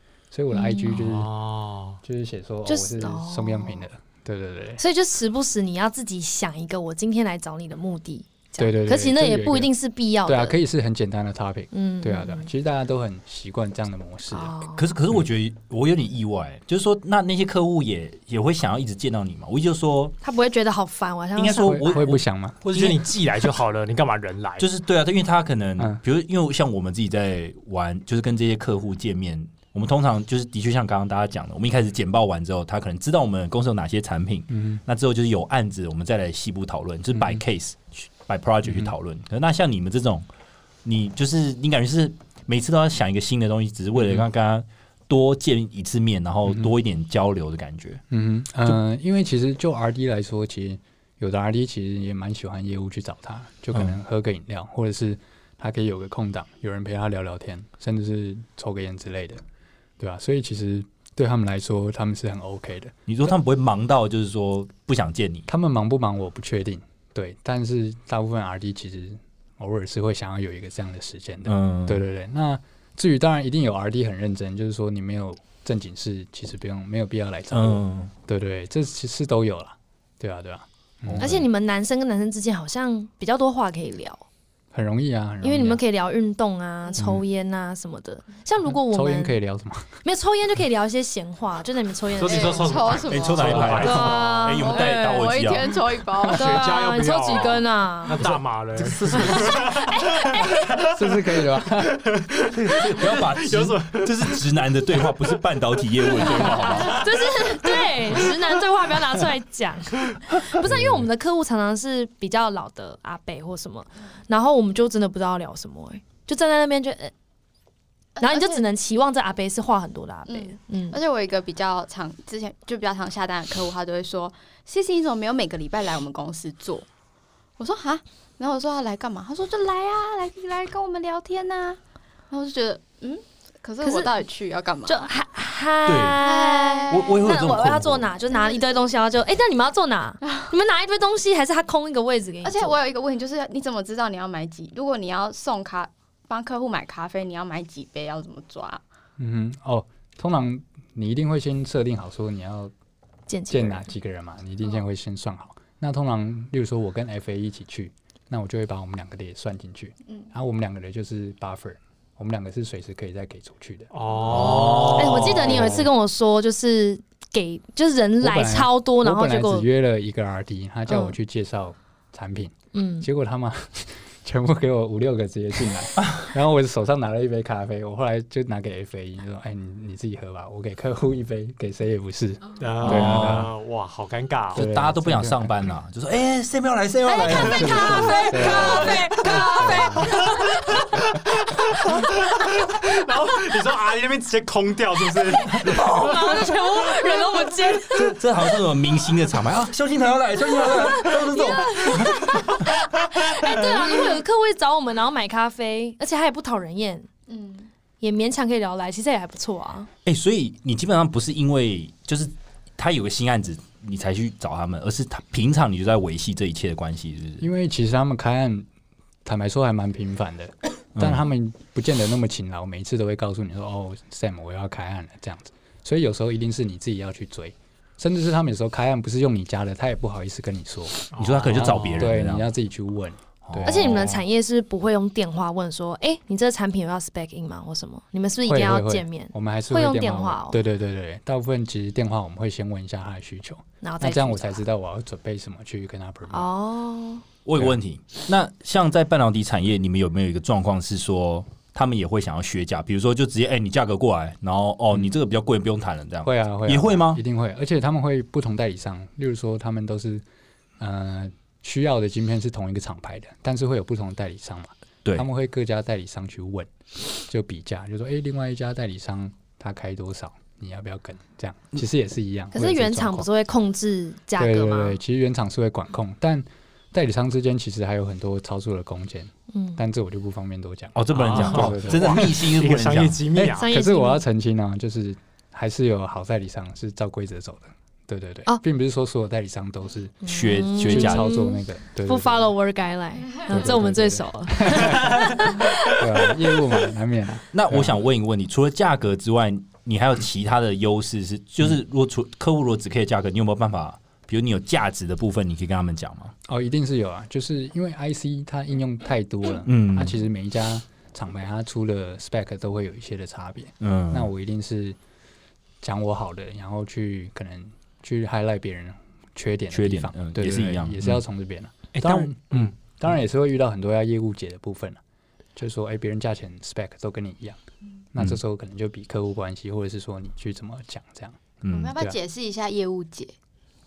所以我的 IG 就是、哦，就是写说、哦、嗯就我是是送样品的，对对对。所以就时不时你要自己想一个我今天来找你的目的，这样对对对可其实那这有也一个不一定是必要的，对啊，可以是很简单的 topic，嗯，嗯，对啊，对啊，其实大家都很习惯这样的模式啊。哦可是，可是我觉得我有点意外，就是说，那那些客户也也会想要一直见到你嘛？我就说，他不会觉得好烦，晚上应该说会我会我不想吗？或者觉得你寄来就好了，你干嘛人来？就是对啊，因为他可能，嗯比如因为像我们自己在玩，就是跟这些客户见面，我们通常就是的确像刚刚大家讲的，我们一开始简报完之后，他可能知道我们公司有哪些产品，嗯那之后就是有案子，我们再来细部讨论，就是嗯 by case 去 by project 去嗯讨论。可是那像你们这种，你就是你感觉是每次都要想一个新的东西，只是为了嗯让大家多见一次面，然后嗯多一点交流的感觉。嗯嗯、呃因为其实就 R D 来说，其实有的 R D 其实也蛮喜欢业务去找他，就可能喝个饮料，或者是他可以有个空档，有人陪他聊聊天，甚至是抽个烟之类的，对吧、所以其实对他们来说，他们是很 OK 的。你说他们不会忙到就是说不想见你？他们忙不忙我不确定，对，但是大部分 R D 其实偶尔是会想要有一个这样的时间的。嗯，对对对，那至于当然一定有 R D 很认真，就是说你没有正经事，其实不用没有必要来找我。嗯，对对对，这其实都有啦，对啊对啊，嗯而且你们男生跟男生之间好像比较多话可以聊，很容易啊，很容易啊因为你们可以聊运动啊、抽烟啊什么的。像如果我们嗯抽烟可以聊什么？ 没有抽烟，就可以聊一些闲话，就在你们抽烟的说时你候。说哎抽什抽么牌什么？哎抽哪一牌 对啊哎有没有带打火机啊我一天抽一包。对雪茄要啊，不要你抽几根那啊？大马人这是可以的吧？不要把有直什么这是直男的对话，不是半导体业务的对话，好吗？ 就是对直男对话不要拿出来讲，不是啊、因为我们的客户常常是比较老的阿伯或什么，然后我们就真的不知道聊什么、哎，就站在那边就，呃然后你就只能期望这阿伯是话很多的阿伯，嗯而且我有一个比较常之前就比较常下单的客户，他都会说：“C C，你怎么没有每个礼拜来我们公司做？”我说：“哈。”然后我说：“他来干嘛？”他说：“就来啊，来来跟我们聊天呐、然后我就觉得，嗯，可是可是我到底去要干嘛？哎就嗨嗨，我我也会有这那种我困要惑坐哪？就拿一堆东西，然后就哎、那你们要坐 哪？你们拿一堆东西，还是他空一个位置给你而坐？且我有一个问题，就是你怎么知道你要买几？如果你要送咖帮客户买咖啡，你要买几杯？要怎么抓？ 嗯哼，哦，通常你一定会先设定好说你要见见哪几个人嘛，你一定先会先算好。那通常，例如说我跟 FA 一起去，那我就会把我们两个的也算进去，啊嗯然后我们两个的就是 buffer，我们两个是随时可以再给出去的。哦哎、我记得你有一次跟我说，就是给就是人我来本来超多，然我后本结来果只约了一个 RD，他叫我嗯去介绍产品，嗯， 结果他妈 全部给我五六个直接进来，然后我手上拿了一杯咖啡，我后来就拿给 FA，就说：“哎，你你自己喝吧，我给客户一杯，给谁也不是。嗯对啊对啊，哇，好尴尬 就哦，对大家都不想上班啦，就说哎，谁没有来？谁没有哎来？对”咖啡，咖啡，然后你说阿姨那边直接空掉，是不是？然后就全部人都不见，这这好像是什么明星的厂牌啊？萧敬腾要来，萧敬腾要来，都是这种。哎、对啊，如果有客户会找我们，然后买咖啡，而且他也不讨人厌，嗯，也勉强可以聊来，其实也还不错啊。哎，所以你基本上不是因为就是他有个新案子你才去找他们，而是他平常你就在维系这一切的关系，是不是？因为其实他们开案，坦白说还蛮频繁 的，但嗯他们不见得那么勤劳，每一次都会告诉你说：“哦，Sam，我要开案了。”这样子，所以有时候一定是你自己要去追，甚至是他们有时候开案不是用你家的，他也不好意思跟你说，你说他可能就找别人哦对，这样你要自己去问。对而且你们的产业是不会用电话问说，哎、你这个产品有要 spec in 吗，或什么？你们是不是一定会要会会见面，我们还是会用电电话哦对对对对，大部分其实电话我们会先问一下他的需求，然后再那这样去我找才他知道我要准备什么去跟他 p r o m o 哦。我有个问题，那像在半导体产业，你们有没有一个状况是说，他们也会想要削价？比如说，就直接哎、你价格过来，然后哦，你这个比较贵，不用谈了，这样。嗯会啊会啊，也会吗一定会，而且他们会不同代理商，例如说他们都是呃需要的晶片是同一个厂牌的，但是会有不同的代理商嘛，对他，们会各家代理商去问，就比价，就说哎、诶另外一家代理商他开多少，你要不要跟？这样其实也是一样。可会是有这原种厂状不况是会控制价对格对吗对，？其实原厂是会管控，但代理商之间其实还有很多操作的空间，嗯，但这我就不方便多讲。哦，这不能讲，啊哦对对对真的秘辛是一不个能商业讲。机密啊，商业可机是我密要澄清呢、就是还是有好代理商是照规则走的。对对对，哦并不是说所有代理商都是学嗯学去假假操作那个，对对不对 follow word guideline，嗯这我们最熟了。对啊业务嘛，难免啊。那我想问一个问题，除了价格之外，你还有其他的优势是？就是如果除客户如果只 care 价格，你有没有办法？比如你有价值的部分，你可以跟他们讲吗？哦，一定是有啊，就是因为 IC 它应用太多了，嗯啊它其实每一家厂牌它出的 spec 都会有一些的差别。嗯那我一定是讲我好的，然后去可能去 highlight 别人缺点的缺地点方嗯对也对是一对样也是嗯要从这边了。哎当但然，嗯，当然也是会遇到很多要业务解的部分了，就是说，哎，别人价钱 spec 都跟你一样，嗯那嗯这时候可能就比客户关系，或者是说你去怎么讲这样。我们嗯要不要对啊解释一下业务解？